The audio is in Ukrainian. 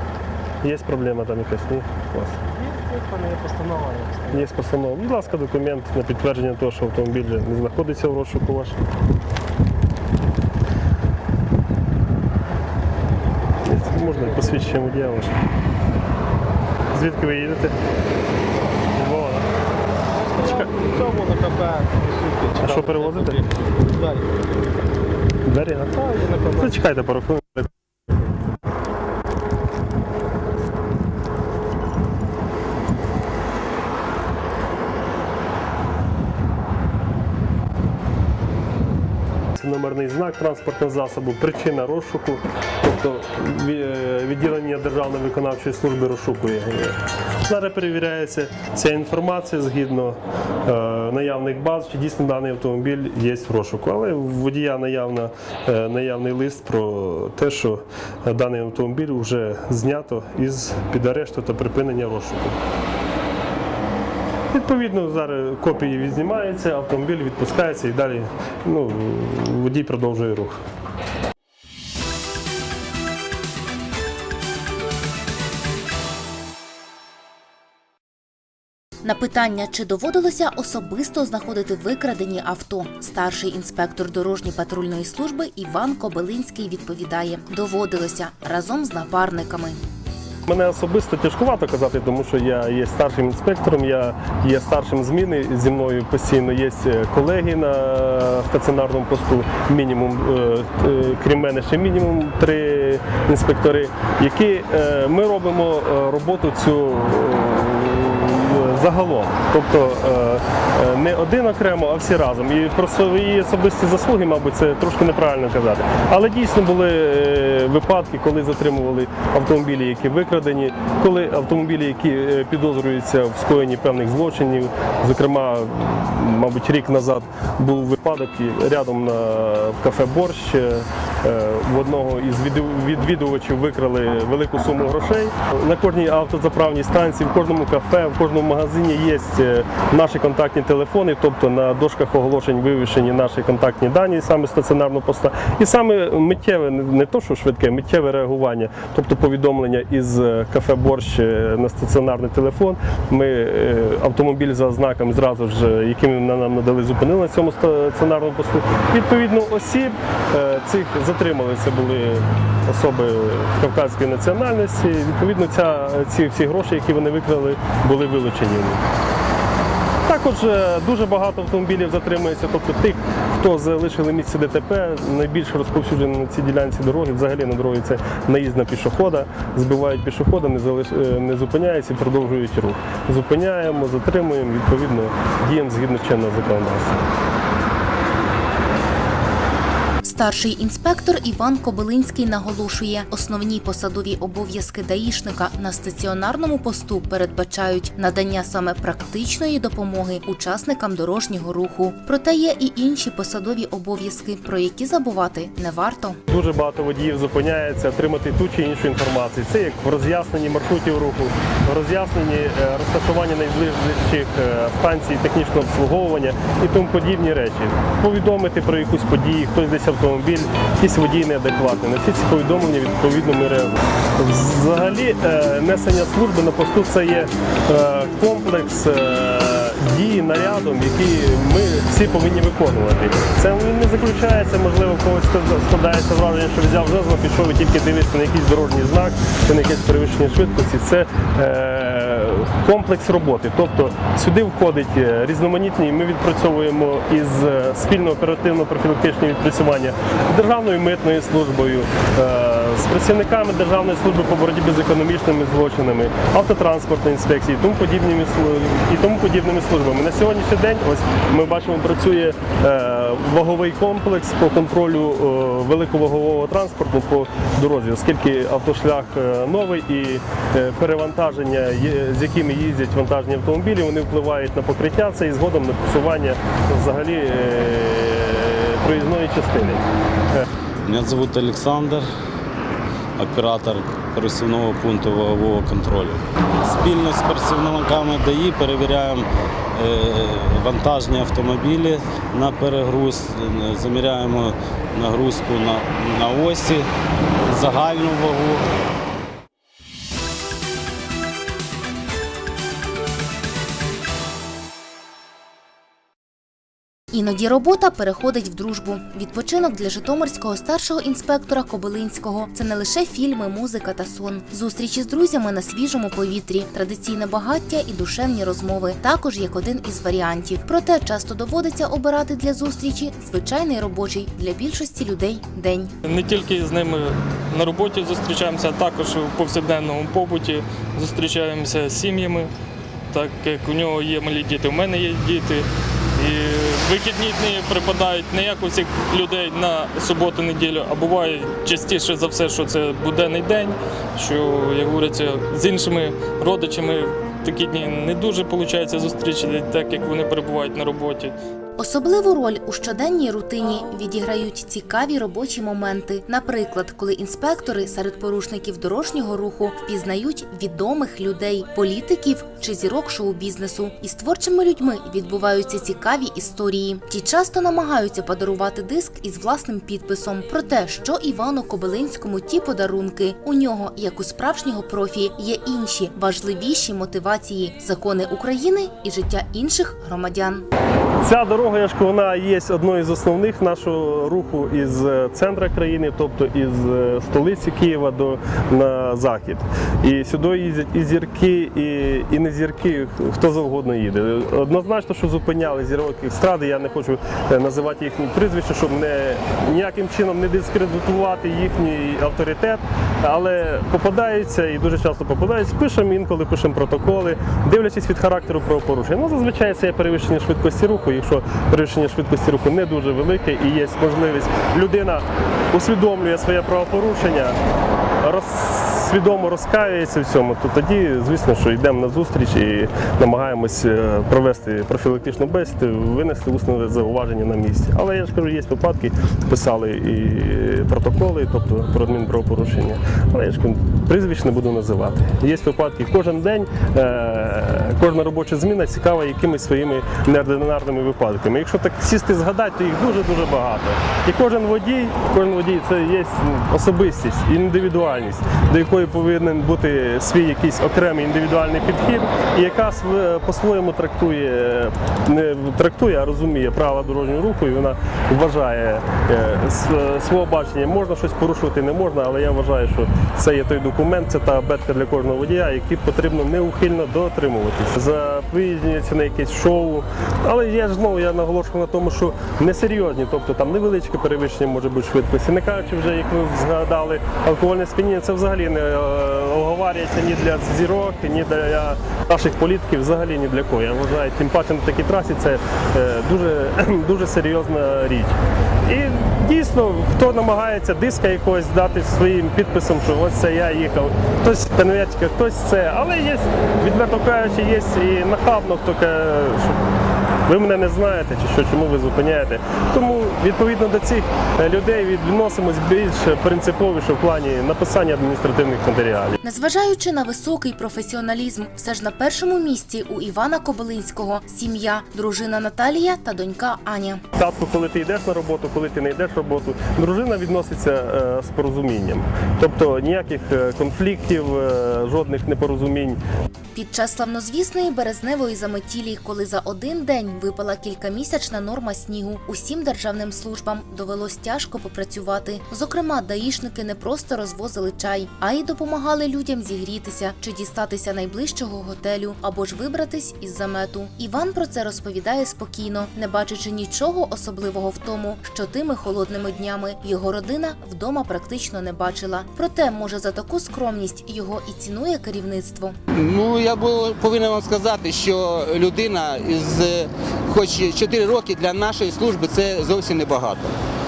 Є проблема там якась? Ні? У вас? Є постанова. Будь ласка, документ на підтвердження того, що автомобіль не знаходиться в розшуку ваш. Можна посвідчення водія ваше. Звідки ви їдете? Да? Чекай. Цьому на КП. А що перевозите? Далі. Двері, КП. Зачекайте пару хвилин. Це номерний знак транспортного засобу, причина розшуку, тобто е, відділення Державної виконавчої служби розшукує. Зараз перевіряється ця інформація згідно е, наявних баз, чи дійсно даний автомобіль є в розшуку. Але у водія наявна, е, наявний лист про те, що даний автомобіль вже знято із під арешту та припинення розшуку. Відповідно, зараз копії відзнімаються, автомобіль відпускається і далі ну, водій продовжує рух. На питання, чи доводилося особисто знаходити викрадені авто, старший інспектор дорожньо-патрульної служби Іван Кобилинський відповідає: доводилося разом з напарниками. Мене особисто тяжкувато казати, тому що я є старшим інспектором, я є старшим зміни. Зі мною постійно є колеги на стаціонарному посту. Мінімум, е, е, крім мене, ще мінімум три інспектори, які е, ми робимо е, роботу цю. Загалом, тобто е, е, не один окремо, а всі разом. І про свої особисті заслуги, мабуть, це трошки неправильно казати. Але дійсно були е, випадки, коли затримували автомобілі, які викрадені, коли автомобілі, які підозрюються в скоєнні певних злочинів. Зокрема, мабуть, рік назад був випадок рядом на кафе Борщ. В одного із відвідувачів викрали велику суму грошей. На кожній автозаправній станції, в кожному кафе, в кожному магазині є е, наші контактні телефони, тобто на дошках оголошень вивішені наші контактні дані, саме стаціонарного поста. І саме миттєве, не то, що швидке, миттєве реагування, тобто повідомлення із е, кафе Борщ е, на стаціонарний телефон. Ми автомобіль за ознаками зразу ж, якими нам надали, зупинили на цьому стаціонарному посту. Відповідно, осіб цих затримали. Це були особи кавказької національності. Відповідно, ця, ці всі гроші, які вони викрали, були вилучені. Також дуже багато автомобілів затримується, тобто тих, хто залишили місце ДТП, найбільш розповсюджено на цій ділянці дороги, взагалі на дорогі це наїзд на пішохода, збивають пішохода, не, залиш... е, не зупиняються і продовжують рух. Зупиняємо, затримуємо, відповідно, діємо згідно чинного законодавства. Старший інспектор Іван Кобилинський наголошує, основні посадові обов'язки даїшника на стаціонарному посту передбачають надання саме практичної допомоги учасникам дорожнього руху. Проте є і інші посадові обов'язки, про які забувати не варто. Дуже багато водіїв зупиняється отримати ту чи іншу інформацію. Це як в роз'ясненні маршрутів руху, в роз'ясненні е, розташування найближчих е, станцій технічного обслуговування і тому подібні речі. Повідомити про якусь подію, хтось десь автомобіль, якийсь водій неадекватний. На всі ці повідомлення відповідно ми реагуємо. Взагалі е, несення служби на посту це є е, комплекс е, дій нарядом, які ми всі повинні виконувати. Це не заключається, можливо, в когось складається враження, що взяв жезло, пішов і тільки дивиться на якийсь дорожній знак чи на якесь перевищення швидкості. Це комплекс роботи. Тобто сюди входить е, різноманітні. Ми відпрацьовуємо із е, спільно оперативно-профілактичні відпрацювання з Державною митною службою, е, з працівниками Державної служби по боротьбі з економічними злочинами, автотранспортної інспекції тому подібними і тому подібними службами. На сьогоднішній день ось ми бачимо, працює ваговий комплекс по контролю е, великовагового транспорту по дорозі, оскільки автошлях е, новий і е, перевантаження, з якими їздять вантажні автомобілі, вони впливають на покриття це і згодом на посування взагалі проїзної частини. Меня зовут Александр, оператор пересувного пункту вагового контролю. Спільно з працівниками ДАІ перевіряємо е, вантажні автомобілі на перегруз, заміряємо нагрузку на, на осі, загальну вагу. Іноді робота переходить в дружбу. Відпочинок для житомирського старшого інспектора Кобилинського це не лише фільми, музика та сон. Зустрічі з друзями на свіжому повітрі, традиційне багаття і душевні розмови. Також як один із варіантів. Проте часто доводиться обирати для зустрічі звичайний робочий для більшості людей день. Не тільки з ними на роботі зустрічаємося, а також у повсякденному побуті зустрічаємося з сім'ями, так як у нього є малі діти, у мене є діти. І вихідні дні припадають не як у всіх людей на суботу-неділю, а буває частіше за все, що це буденний день, що, як говориться, з іншими родичами такі дні не дуже виходить зустрічати, так як вони перебувають на роботі. Особливу роль у щоденній рутині відіграють цікаві робочі моменти. Наприклад, коли інспектори серед порушників дорожнього руху впізнають відомих людей, політиків чи зірок шоу-бізнесу. І з творчими людьми відбуваються цікаві історії. Ті часто намагаються подарувати диск із власним підписом про те, що Івану Кобилинському ті подарунки. У нього, як у справжнього профі, є інші важливіші мотивації закони України і життя інших громадян. Ця дорога, ж вона є одною з основних нашого руху із е, центра країни, тобто із е, столиці Києва до на захід. І сюди їздять і зірки, і, і не зірки, хто завгодно їде. Однозначно, що зупиняли зірок естради, я не хочу е, називати їхні прізвища, щоб не ніяким чином не дискредитувати їхній авторитет, але попадаються і дуже часто попадаються. Пишемо інколи пишемо протоколи, дивлячись від характеру правопорушення. Ну зазвичай це є перевищення швидкості руху. Якщо перевищення швидкості руху не дуже велике і є можливість, людина усвідомлює своє правопорушення, роз, свідомо розкаюється в цьому, то тоді, звісно, що йдемо на зустріч і намагаємось е, провести профілактичну бесіду, винести усне зауваження на місці. Але я ж кажу, є випадки, писали і протоколи, тобто про адмінправопорушення. Але я ж прізвищ не буду називати. Є випадки кожен день, е, кожна робоча зміна цікава якимись своїми неординарними випадками. Якщо так сісти згадати, то їх дуже-дуже багато. І кожен водій, кожен водій це є особистість, індивідуальність, до якої повинен бути свій якийсь окремий індивідуальний підхід, і яка по-своєму трактує, не трактує, а розуміє правила дорожнього руху, і вона вважає е, свого бачення, можна щось порушувати, не можна, але я вважаю, що це є той документ, це та абетка для кожного водія, який потрібно неухильно дотримуватися. Запізнюється на якесь шоу. Але я ж знову я наголошую на тому, що несерйозні, тобто там невеличке перевищення може бути швидкості. Не кажучи вже, як ви згадали, алкогольне сп'яніння це взагалі не оговарюється ні для зірок, ні для наших політиків, взагалі ні для кого. Я вважаю, тим паче на такій трасі це е, дуже, дуже серйозна річ. І дійсно, хто намагається диска якогось дати своїм підписом, що ось це я їхав, хтось конвертика, хтось це. Але є, відверто кажучи, є і нахабно, хто каже, що ви мене не знаєте чи що, чому ви зупиняєте. Тому відповідно до цих е, людей відносимось більш принциповіше в плані написання адміністративних матеріалів. Незважаючи на високий професіоналізм, все ж на першому місці у Івана Кобилинського сім'я, дружина Наталія та донька Аня. Татку, коли ти йдеш на роботу, коли ти не йдеш на роботу, дружина відноситься е, з порозумінням. Тобто ніяких е, конфліктів, жодних непорозумінь. Під час славнозвісної березневої заметілі, коли за один день випала кількамісячна норма снігу, усім державним службам довелось тяжко попрацювати. Зокрема, даїшники не просто розвозили чай, а й допомагали людям зігрітися чи дістатися найближчого готелю або ж вибратись із замету. Іван про це розповідає спокійно, не бачачи нічого особливого в тому, що тими холодними днями його родина вдома практично не бачила. Проте, може, за таку скромність його і цінує керівництво. Ну я повинен вам сказати, що людина е, хоч 4 роки для нашої служби це зовсім небагато.